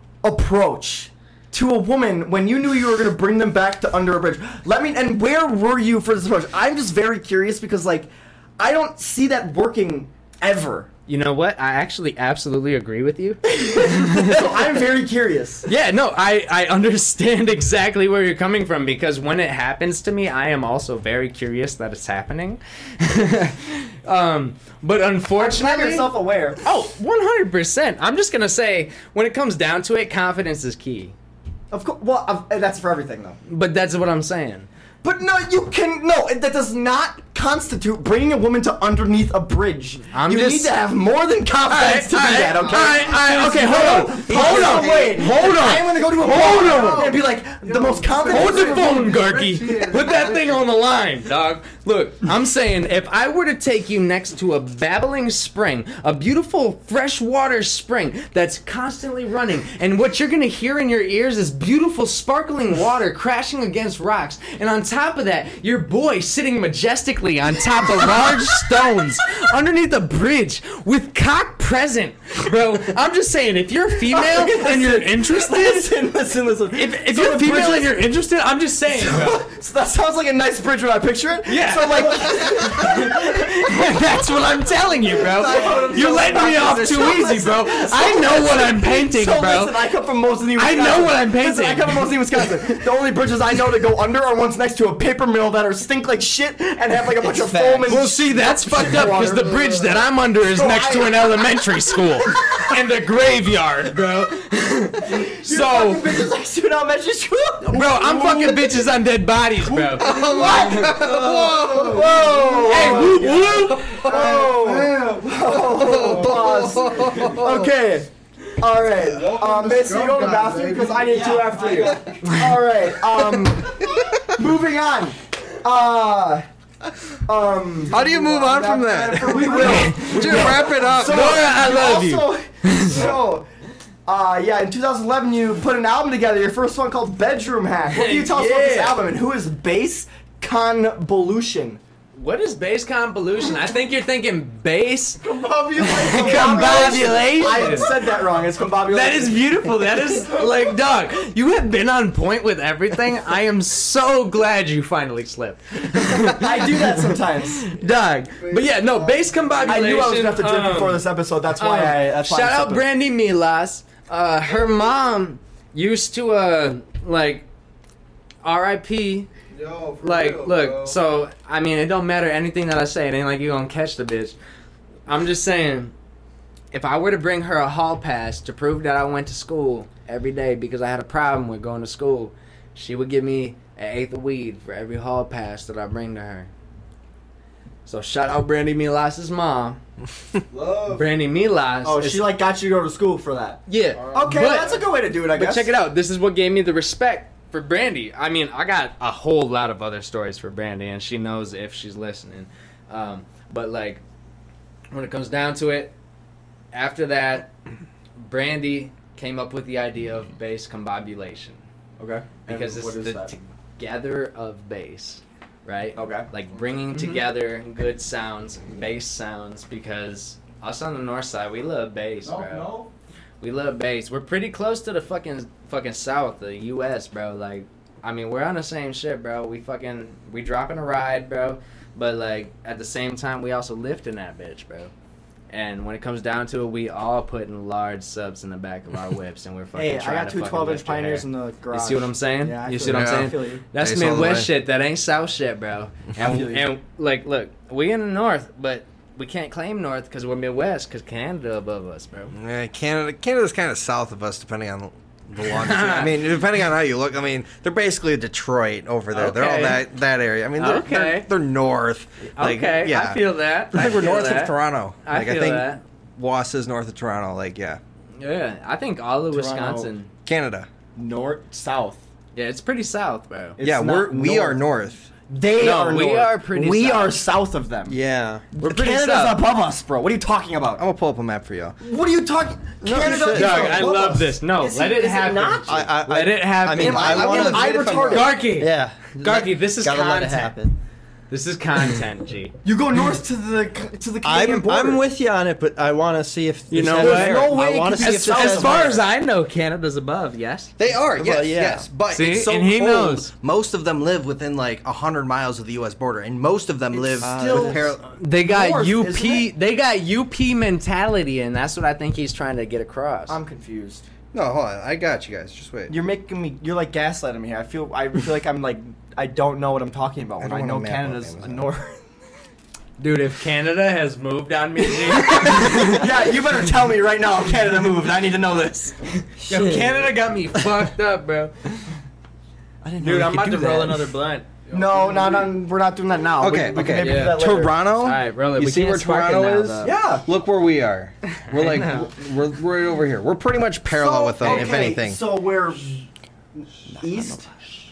approach to a woman when you knew you were gonna bring them back to under a bridge? Let me. And where were you for this approach? I'm just very curious because like I don't see that working ever. You know what? I actually absolutely agree with you. so I'm very curious. Yeah, no, I, I understand exactly where you're coming from because when it happens to me, I am also very curious that it's happening. um, but Snap unfortunately, yourself aware. oh, 100%. I'm just going to say when it comes down to it, confidence is key. Of course. Well, of- that's for everything though. But that's what I'm saying. But no, you can no. it- That does not constitute bringing a woman to underneath a bridge. I'm you just- need to have more than confidence to do alright, alright, alright, that. Okay. okay, hold on, No, hold on, Wait. hold on, I'm gonna go to a hold bar on. and be like the most confident. Hold the person- phone, Garky. Differentiate. Put that thing on the line, dog. Look, I'm saying if I were to take you next to a babbling spring, a beautiful freshwater spring that's constantly running, and what you're gonna hear in your ears is beautiful sparkling water crashing against rocks, and on top of that, your boy sitting majestically on top of large stones underneath a bridge with cock present, bro. I'm just saying if you're female and you're interested. Listen, listen, listen. If, if So you're the female bridge and is- you're interested, I'm just saying. bro. so that sounds like a nice bridge when I picture it. Yeah. So like, That's what I'm telling you, bro. You're letting me off too easy, bro. I know what I'm painting, so bro. listen, I come from Moseley, I Wisconsin. know what I'm Listen, I painting. come from Moseley, Wisconsin. the only bridges I know that go under are ones next to a paper mill that are stink like shit and have like a bunch of foam and Well, see, that's fucked up because the bridge that I'm under is next to an elementary school and a graveyard, bro. So, Fucking bitches like shoot out matches shoot up. bro, I'm fucking bitches on dead bodies, bro. Whoa! Hey, whoop whoop. Whoa! Whoa! Boss. Okay. All right. Um, Mason, you go to the bathroom because I need to after you. All right. Um, moving on. Uh, um, How do you move on from that? we will. Dude, wrap it up. So, Nora, I you love you. also, you. So, uh, yeah, in 2011, you put an album together, your first one called Bedroom Hack. What can you tell us about this Yeah. album and who is Bass Convolution? What is base convolution? I think you're thinking base. Combobulation? I said that wrong. It's combobulation. That is beautiful. That is like, dog, you have been on point with everything. I am so glad you finally slipped. I do that sometimes. Dog. But yeah, no, base combobulation. I knew I was gonna have to drink um, before this episode. That's why um, I. That's why shout I out Brandy Milas. Uh, her mom used to, uh, like, RIP. Yo, for Like, real, look, bro. so, I mean, it don't matter anything that I say. It ain't like you gonna catch the bitch. I'm just saying, if I were to bring her a hall pass to prove that I went to school every day because I had a problem with going to school, she would give me an eighth of weed for every hall pass that I bring to her. So shout out Brandy Milas's mom. Love. Brandy Milas. Oh, is- she like got you to go to school for that. yeah. Okay, But- that's a good way to do it. I But guess. check it out. This is what gave me the respect for Brandy. I mean, I got a whole lot of other stories for Brandy, and she knows if she's listening. Um, but like, when it comes down to it, after that, Brandy came up with the idea of bass combobulation. Okay. Because it's the together of bass, right? Okay. Like bringing together good sounds, bass sounds, because us on the north side, we love bass, Oh, No, bro. no. We love bass. We're pretty close to the fucking fucking south, the U.S., bro. Like, I mean, we're on the same shit, bro. We fucking we dropping a ride, bro. But like at the same time, we also lifting that bitch, bro. And when it comes down to it, we all putting large subs in the back of our whips, and we're fucking. Hey, I trying got to two fucking 12 inch lift your pioneers hair. in the garage. You see what I'm saying? Yeah, I you feel see what you. I'm Yeah. I saying? feel you. That's Bass all the Midwest way. shit. That ain't South shit, bro. And, feel you. and like, look, we in the North, but we can't claim North because we're Midwest because Canada above us, bro. Yeah, Canada. Canada's kind of south of us, depending on the longitude. I mean, depending on how you look. I mean, they're basically Detroit over there. They're all Okay. that that area. I mean, they're, they're, Okay. they're north. Like, okay, yeah. I feel that. I think we're feel north that. of Toronto. I Like, feel I think that. Wass is north of Toronto. Like, yeah, Yeah, I think all of Toronto. Wisconsin. Canada. North, south. Yeah, it's pretty south, bro. It's yeah, not we're we are north. They No, are we north. are pretty We south. are south of them. Yeah, We're pretty Canada's south. above us, bro. What are you talking about? I'm gonna pull up a map for you. What are you talking? Canada shit. is Doug, above I love us. this. No, Is let it is happen. not? I, I, Let it happen. I mean, Am I- I, I'm want in to. the- I retarded. Garky. Yeah. Garky, this is Gotta let it content. happen. This is content, G. you go north to the to the Canadian I'm, border. I'm with you on it, but I want to see if You this know has what? merit. There's no way I it want could to be see if As, this has as far merit. as I know, Canada's above. Yes. They are, yes, yeah. yes. But See? it's so And he cold. knows. Most of them live within like hundred miles of the U.S. border, and most of them live still- with par- They got North, isn't UP. it? They got UP mentality, and that's what I think he's trying to get across. I'm confused. No, hold on. I got you guys. Just wait. You're making me. You're like gaslighting me. here. I feel. I feel like I'm like. I don't know what I'm talking about when don't I, wanna know map up Canada's Amazon. north. Dude, if Canada has moved on me, G, yeah, you better tell me right now. Canada moved. I need to know this. yo, Shit. Canada got me fucked up, bro. I didn't know Dude, you I'm could about do to roll that. another blunt. No, not on. We're not doing that now. Okay, we, we okay. Can maybe Yeah. do that later. Toronto. All right, brother, You we see can't where spark it Toronto now, is? though. Yeah. Look where we are. We're like know. we're we're right over here. We're pretty much parallel So- with them, if okay, anything. So we're east